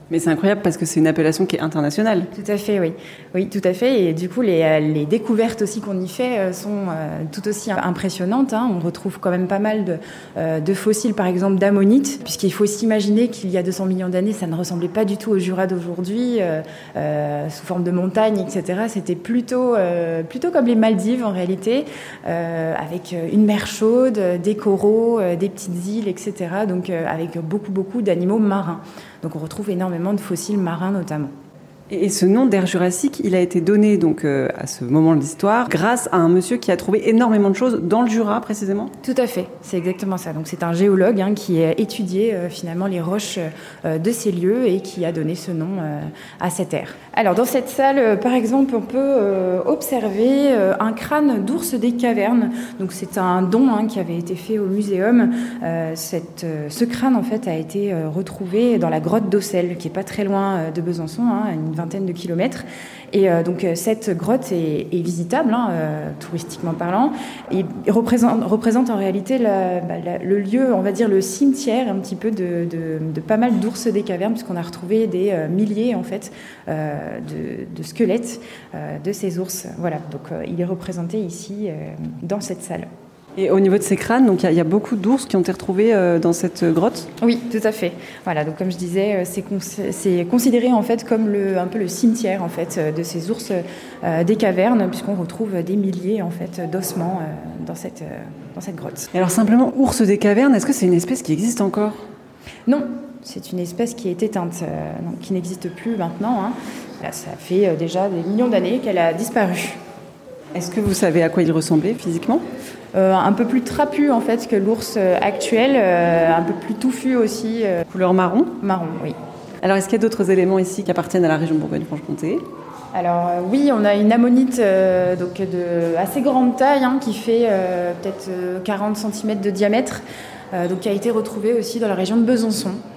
Mais c'est incroyable parce que c'est une appellation qui est internationale. Tout à fait, oui. Oui, tout à fait. Et du coup, les, euh, découvertes aussi qu'on y fait euh, sont euh, tout aussi impressionnantes. Hein. On retrouve quand même pas mal de, fossiles, par exemple, d'ammonites, puisqu'il faut s'imaginer qu'il y a 200 millions d'années, ça ne ressemblait pas du tout au Jura d'aujourd'hui, sous forme de montagnes, etc. C'était plutôt, plutôt comme les Maldives, en réalité, avec une mer chaude, des coraux, des petites îles, etc. Donc, avec beaucoup, beaucoup d'animaux marins. Donc, on retrouve énormément de fossiles marins notamment. Et ce nom d'air jurassique, il a été donné donc euh, à ce moment de l'histoire grâce à un monsieur qui a trouvé énormément de choses dans le Jura précisément? Tout à fait, c'est exactement ça. Donc c'est un géologue hein, qui a étudié euh, finalement les roches euh, de ces lieux et qui a donné ce nom à cette aire. Alors dans cette salle, par exemple, on peut observer un crâne d'ours des cavernes. Donc c'est un don hein, qui avait été fait au muséum. Ce crâne en fait a été retrouvé dans la grotte d'Ossel, qui est pas très loin de Besançon, hein, vingtaine de kilomètres. Et euh, donc euh, cette grotte est, visitable, hein, euh, touristiquement parlant, et représente, représente en réalité bah, le lieu, on va dire le cimetière un petit peu de, pas mal d'ours des cavernes, puisqu'on a retrouvé des milliers en fait de, de, squelettes de ces ours. Voilà, donc il est représenté ici dans cette salle. Et au niveau de ces crânes, donc il y, a beaucoup d'ours qui ont été retrouvés euh, dans cette grotte. Oui, tout à fait. Voilà, donc comme je disais, euh, c'est considéré en fait comme le, un peu le cimetière en fait de ces ours euh, des cavernes, puisqu'on retrouve des milliers en fait d'ossements dans cette dans cette grotte. Et alors simplement ours des cavernes, est-ce que c'est une espèce qui existe encore? Non, c'est une espèce qui est éteinte, qui n'existe plus maintenant. Hein. Là, ça fait déjà des millions d'années qu'elle a disparu. Est-ce que vous savez à quoi il ressemblait physiquement? euh, un peu plus trapu en fait que l'ours euh, actuel, euh, un peu plus touffu aussi. Couleur marron Marron, oui. Alors est-ce qu'il y a d'autres éléments ici qui appartiennent à la région Bourgogne-Franche-Comté? Alors oui, on a une ammonite donc de assez grande taille hein, qui fait peut-être 40 cm de diamètre, donc qui a été retrouvée aussi dans la région de Besançon.